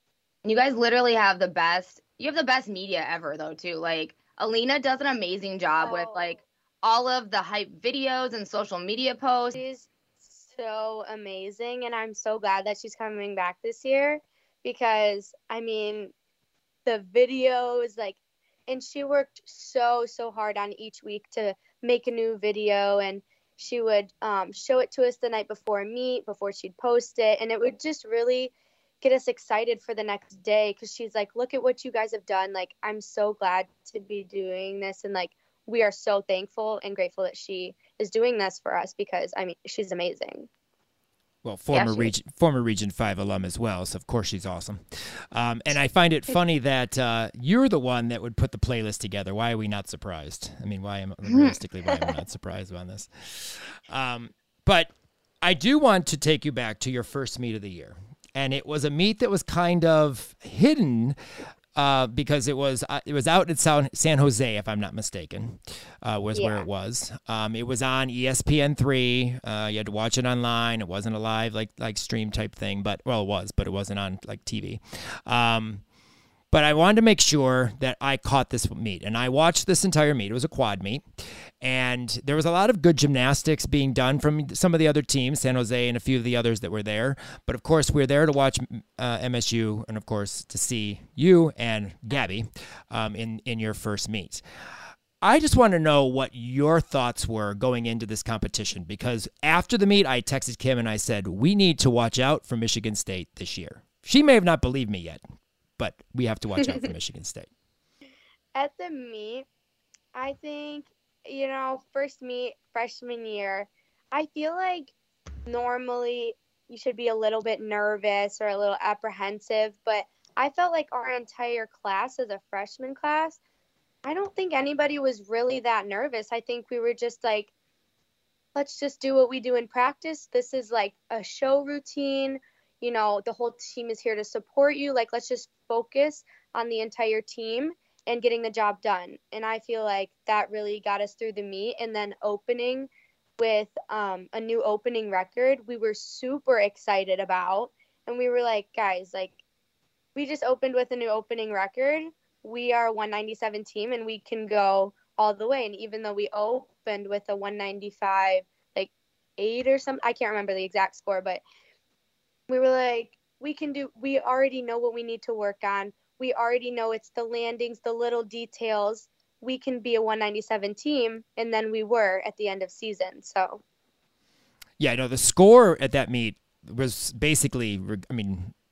You guys literally have the best, you have the best media ever though, too. Like Alina does an amazing job oh. with like all of the hype videos and social media posts. She's so amazing. And I'm so glad that she's coming back this year because I mean, the videos like and she worked so so hard on each week to make a new video and she would um, show it to us the night before meet before she'd post it and it would just really get us excited for the next day because she's like look at what you guys have done. Like i'm so glad to be doing this and like we are so thankful and grateful that she is doing this for us because i mean she's amazing well, former yeah, region former Region Five alum as well. So of course she's awesome. Um, and I find it funny that uh, you're the one that would put the playlist together. Why are we not surprised? I mean, why am realistically why am I not surprised on this? Um, but I do want to take you back to your first meet of the year. And it was a meet that was kind of hidden uh, because it was uh, it was out at San, San Jose, if I'm not mistaken, uh, was yeah. where it was. Um, it was on ESPN three. Uh, you had to watch it online. It wasn't a live like like stream type thing, but well, it was, but it wasn't on like TV. Um, but I wanted to make sure that I caught this meet. And I watched this entire meet. It was a quad meet. And there was a lot of good gymnastics being done from some of the other teams, San Jose and a few of the others that were there. But of course, we are there to watch uh, MSU and, of course, to see you and Gabby um, in, in your first meet. I just want to know what your thoughts were going into this competition because after the meet, I texted Kim and I said, We need to watch out for Michigan State this year. She may have not believed me yet, but we have to watch out for Michigan State. At the meet, I think, you know, first meet freshman year, I feel like normally you should be a little bit nervous or a little apprehensive, but I felt like our entire class as a freshman class, I don't think anybody was really that nervous. I think we were just like, let's just do what we do in practice. This is like a show routine you know, the whole team is here to support you. Like, let's just focus on the entire team and getting the job done. And I feel like that really got us through the meet. And then opening with um, a new opening record, we were super excited about. And we were like, guys, like, we just opened with a new opening record. We are a 197 team and we can go all the way. And even though we opened with a 195, like eight or something, I can't remember the exact score, but we were like, we can do, we already know what we need to work on. We already know it's the landings, the little details. we can be a 197 team, and then we were at the end of season. So. Yeah, no, the score at that meet was basically, I mean,